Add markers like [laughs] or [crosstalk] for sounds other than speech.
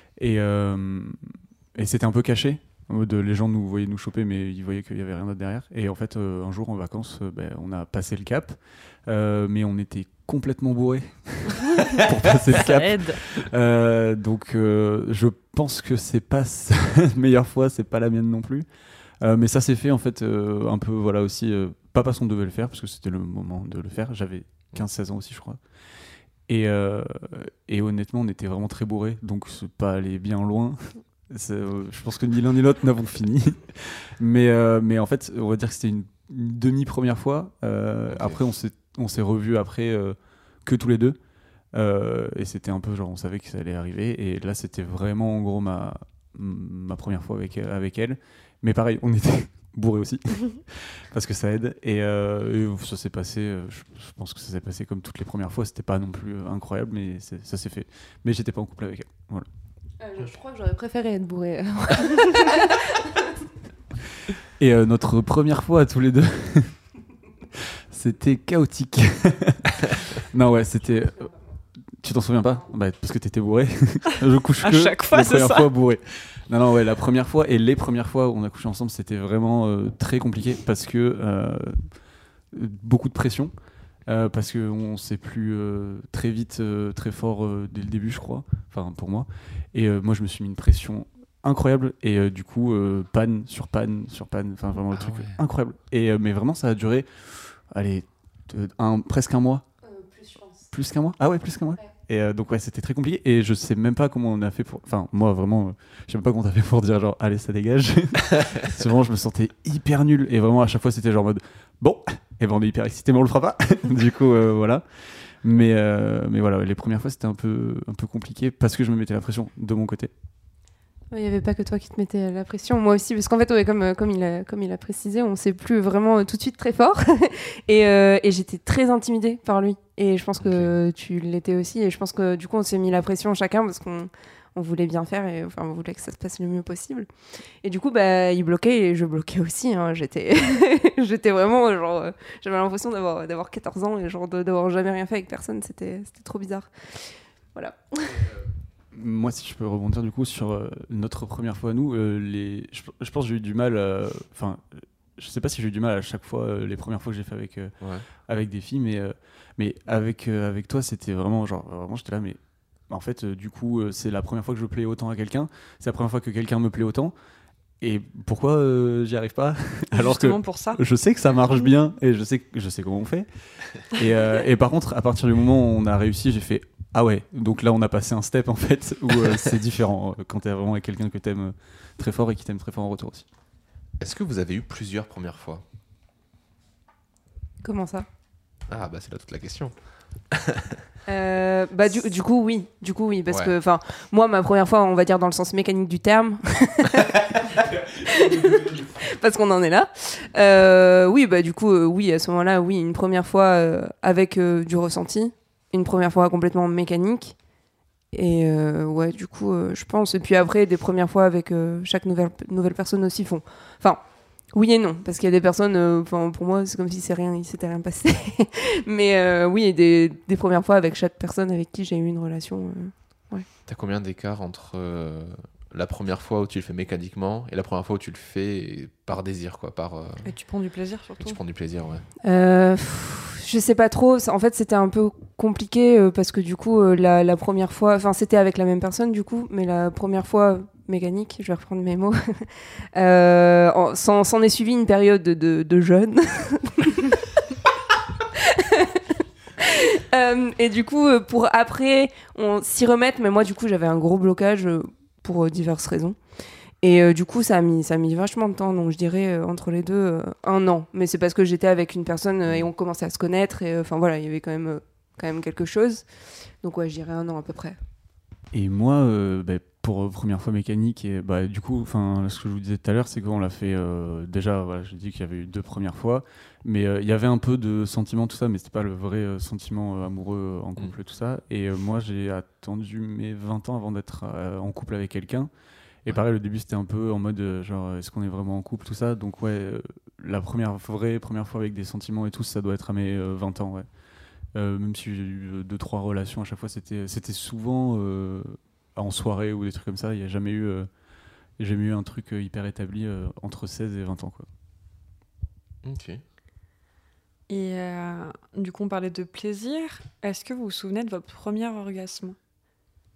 Et c'était un peu caché. En mode, les gens nous voyaient nous choper, mais ils voyaient qu'il y avait rien d'autre derrière. Et en fait, euh, un jour en vacances, euh, ben, on a passé le cap, euh, mais on était complètement bourrés [laughs] pour passer le cap. aide. Euh, donc euh, je pense que c'est pas sa [laughs] meilleure fois, c'est pas la mienne non plus. Euh, mais ça s'est fait en fait euh, un peu voilà aussi euh, pas parce qu'on devait le faire parce que c'était le moment de le faire. J'avais 15-16 ans aussi je crois. Et, euh, et honnêtement on était vraiment très bourrés donc c'est pas allé bien loin. Euh, je pense que ni l'un ni l'autre n'avons fini. [laughs] mais, euh, mais en fait on va dire que c'était une, une demi-première fois. Euh, Ok. Après on s'est, revus après euh, que tous les deux. Et c'était un peu genre, on savait que ça allait arriver. Et là, c'était vraiment en gros ma, ma première fois avec, avec elle. Mais pareil, on [laughs] était bourrés aussi, [laughs] parce que ça aide. Et, euh, et ça s'est passé, je, pense que ça s'est passé comme toutes les premières fois. C'était pas non plus incroyable, mais ça s'est fait. Mais j'étais pas en couple avec elle. Voilà. Je, crois que j'aurais préféré être bourré. Et euh, notre première fois à tous les deux, [laughs] c'était chaotique. [laughs] non, ouais, c'était. euh, Tu t'en souviens pas? Bah, Parce que t'étais bourré. [laughs] Je couche À que chaque fois, la c'est première ça fois bourré. Non, non, ouais, la première fois et les premières fois où on a couché ensemble, c'était vraiment euh, très compliqué parce que euh, beaucoup de pression. Euh, parce qu'on s'est plus euh, très vite, euh, très fort euh, dès le début, je crois. Enfin, pour moi. Et euh, moi, je me suis mis une pression incroyable. Et euh, du coup, euh, panne sur panne sur panne. Enfin, vraiment le Ah truc ouais. incroyable. Et, euh, mais vraiment, ça a duré, allez, un, presque un mois. plus, je pense. Plus qu'un mois? Ah ouais, plus qu'un mois. Ouais. Et euh, donc ouais, c'était très compliqué. Et je sais même pas comment on a fait pour. Enfin, moi vraiment, euh, je sais même pas comment on a fait pour dire genre allez ça dégage. [laughs] Souvent je me sentais hyper nul et vraiment à chaque fois c'était genre en mode bon, [laughs] et ben on est hyper excité mais on le fera pas. [laughs] du coup euh, voilà. Mais euh, mais voilà, les premières fois c'était un peu un peu compliqué parce que je me mettais la pression de mon côté. Il n'y avait pas que toi qui te mettais la pression, moi aussi, parce qu'en fait, ouais, comme, euh, comme, il a, comme il a précisé, on s'est plus vraiment tout de suite très fort. [laughs] et euh, et j'étais très intimidée par lui. Et je pense que tu l'étais aussi. Et je pense que du coup, on s'est mis la pression chacun parce qu'on on voulait bien faire et enfin, on voulait que ça se passe le mieux possible. Et du coup, bah, il bloquait et je bloquais aussi. hein. J'étais, [laughs] j'étais vraiment genre, euh, j'avais l'impression d'avoir d'avoir 14 ans et genre d'avoir jamais rien fait avec personne. C'était, c'était trop bizarre. Voilà. Moi, si je peux rebondir du coup sur euh, notre première fois à nous, euh, les... je, je pense que j'ai eu du mal. euh, Enfin, je sais pas si j'ai eu du mal à chaque fois, euh, les premières fois que j'ai fait avec, euh, Ouais. avec des filles, mais, euh, mais avec, euh, avec toi, c'était vraiment genre, vraiment, j'étais là, mais en fait, euh, du coup, euh, c'est la première fois que je plais autant à quelqu'un, c'est la première fois que quelqu'un me plaît autant, et pourquoi euh, j'y arrive pas [laughs] Alors que Justement pour ça. je sais que ça marche bien et je sais, que- je sais comment on fait. Et, euh, [laughs] et par contre, à partir du moment où on a réussi, j'ai fait Ah ouais, donc là on a passé un step en fait où euh, [laughs] c'est différent quand t'es vraiment avec quelqu'un que t'aimes très fort et qui t'aime très fort en retour aussi. Est-ce que vous avez eu plusieurs premières fois? Comment ça? Ah, bah c'est là toute la question. Euh, bah du, du coup oui, du coup oui, parce Ouais. que enfin moi ma première fois on va dire dans le sens mécanique du terme, [laughs] parce qu'on en est là. Euh, oui bah du coup euh, oui à ce moment-là oui une première fois avec du ressenti, une première fois complètement mécanique et ouais du coup je pense et puis après des premières fois avec chaque nouvelle nouvelle personne aussi font. Enfin oui et non parce qu'il y a des personnes euh, pour moi c'est comme si c'est rien il s'était rien passé. [laughs] Mais euh, oui, et des, des premières fois avec chaque personne avec qui j'ai eu une relation. euh. T'as combien d'écart entre euh, la première fois où tu le fais mécaniquement et la première fois où tu le fais par désir, quoi, par. euh, Et tu prends du plaisir et surtout. tu prends du plaisir, ouais. Euh, pff, je sais pas trop. En fait, c'était un peu compliqué euh, parce que du coup, euh, la, la première fois, enfin, c'était avec la même personne du coup, mais la première fois mécanique, je vais reprendre mes mots, [laughs] euh, en- s'en est suivi une période de, jeûne. [laughs] Euh, et du coup, euh, pour après, on s'y remettre, mais moi, du coup, j'avais un gros blocage pour diverses raisons. Et du coup, ça a, mis, ça a mis vachement de temps, donc je dirais entre les deux, un an. Mais c'est parce que j'étais avec une personne et on commençait à se connaître, et enfin voilà, il y avait quand même, quand même quelque chose. Donc ouais, je dirais un an à peu près. Et moi, bah, pour euh, première fois mécanique, et bah, du coup, enfin, ce que je vous disais tout à l'heure, c'est qu'on l'a fait euh, déjà. Voilà, je dis qu'il y avait eu deux premières fois, mais euh, il y avait un peu de sentiment tout ça, mais c'était pas le vrai euh, sentiment amoureux en couple tout ça. Et moi, j'ai attendu mes 20 ans avant d'être en couple avec quelqu'un. Et Ouais. pareil, le début, c'était un peu en mode genre, est-ce qu'on est vraiment en couple tout ça? Donc ouais, la première vraie première fois avec des sentiments et tout, ça doit être à mes euh, 20 ans, ouais. Même si j'ai eu deux trois relations à chaque fois c'était c'était souvent en soirée ou des trucs comme ça il n'y a jamais eu euh, jamais eu un truc euh, hyper établi euh, entre 16 et 20 ans quoi Ok. Et euh, du coup, on parlait de plaisir. Est-ce que vous vous souvenez de votre premier orgasme?